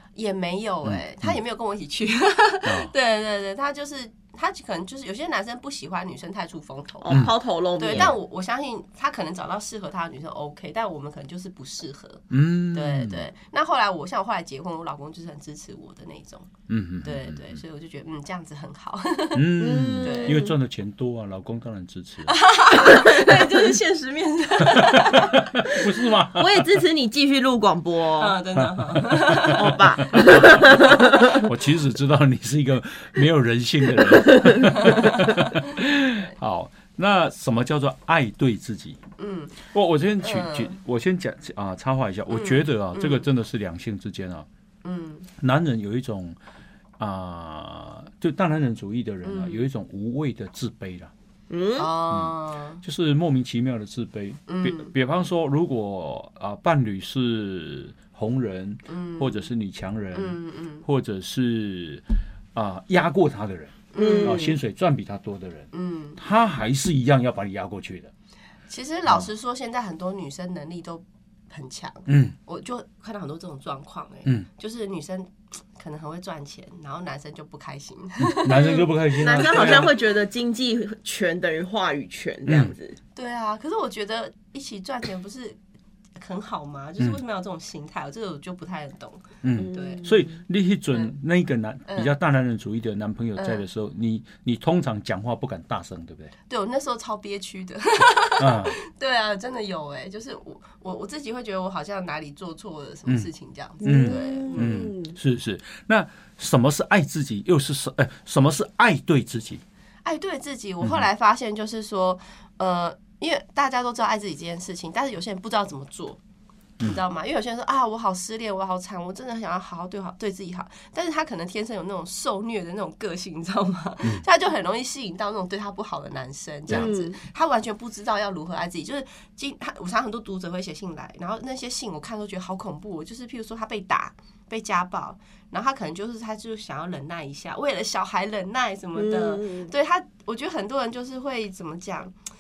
也没有哎、他也没有跟我一起去， 啊，对对对，他就是他可能就是有些男生不喜欢女生太出风头，哦，抛头露面。对，但我我相信他可能找到适合他的女生 OK，但我们可能就是不适合，嗯，对对。那后来我像我后来结婚，我老公就是很支持我的那种，嗯，嗯嗯，对对，所以我就觉得嗯这样子很好，嗯，对因为赚的钱多啊，老公当然支持， 啊嗯对，就是现实面上， 不是 吗？ 我也支持你继续录广播哦，嗯，真的哈。欧 巴。我其实知道你是一个没有人性 的人。好，那什么叫做爱对自己？嗯，我我先举嗯举，我先讲啊，插话一下，我觉得啊，这个真的是两性之间啊，嗯，男人有一种啊、就大男人主义的人啊，有一种无谓的自卑啦。嗯，哦，就是莫名其妙的自卑。比嗯比方说，如果啊、伴侣是红人，嗯或者是女强人，嗯嗯或者是啊压、过他的人，嗯啊、薪水赚比他多的人，嗯，他还是一样要把你压过去的。其实老实说，现在很多女生能力都很强， 嗯，我就看到很多这种状况，哎，嗯，就是女生。可能很会赚钱，然后男生就不开心。 男生就不开心、啊，男生好像对啊。会觉得经济权等于话语权这样子。对啊，可是我觉得一起赚钱不是很好吗？就是为什么要有这种心态？我这个我就不太懂。嗯对， 所以那一准嗯那个男嗯比较大男人主义的男朋友嗯在的时候，你你通常讲话不敢大声，对不对？对我那时候超憋屈的，啊， 对啊，真的有哎、就是我我我自己会觉得我好像哪里做错了什么事情这样子，嗯对，嗯，是是。那什么是爱自己？又是什？呃，什么是爱对自己？爱对自己，我后来发现就是说，呃，因为大家都知道爱自己这件事情，但是有些人不知道怎么做。你知道吗？因为有些人说啊，我好失恋，我好惨，我真的很想要好好对好对自己好，但是他可能天生有那种受虐的那种个性，你知道吗？ 他就很容易吸引到那种对他不好的男生，这样子嗯，他完全不知道要如何爱自己。就是今他，我常很多读者会写信来，然后那些信我看都觉得好恐怖哦，就是譬如说他被打、被家暴，然后他可能就是他就想要忍耐一下，为了小孩忍耐什么的，嗯对他，我觉得很多人就是会怎么讲，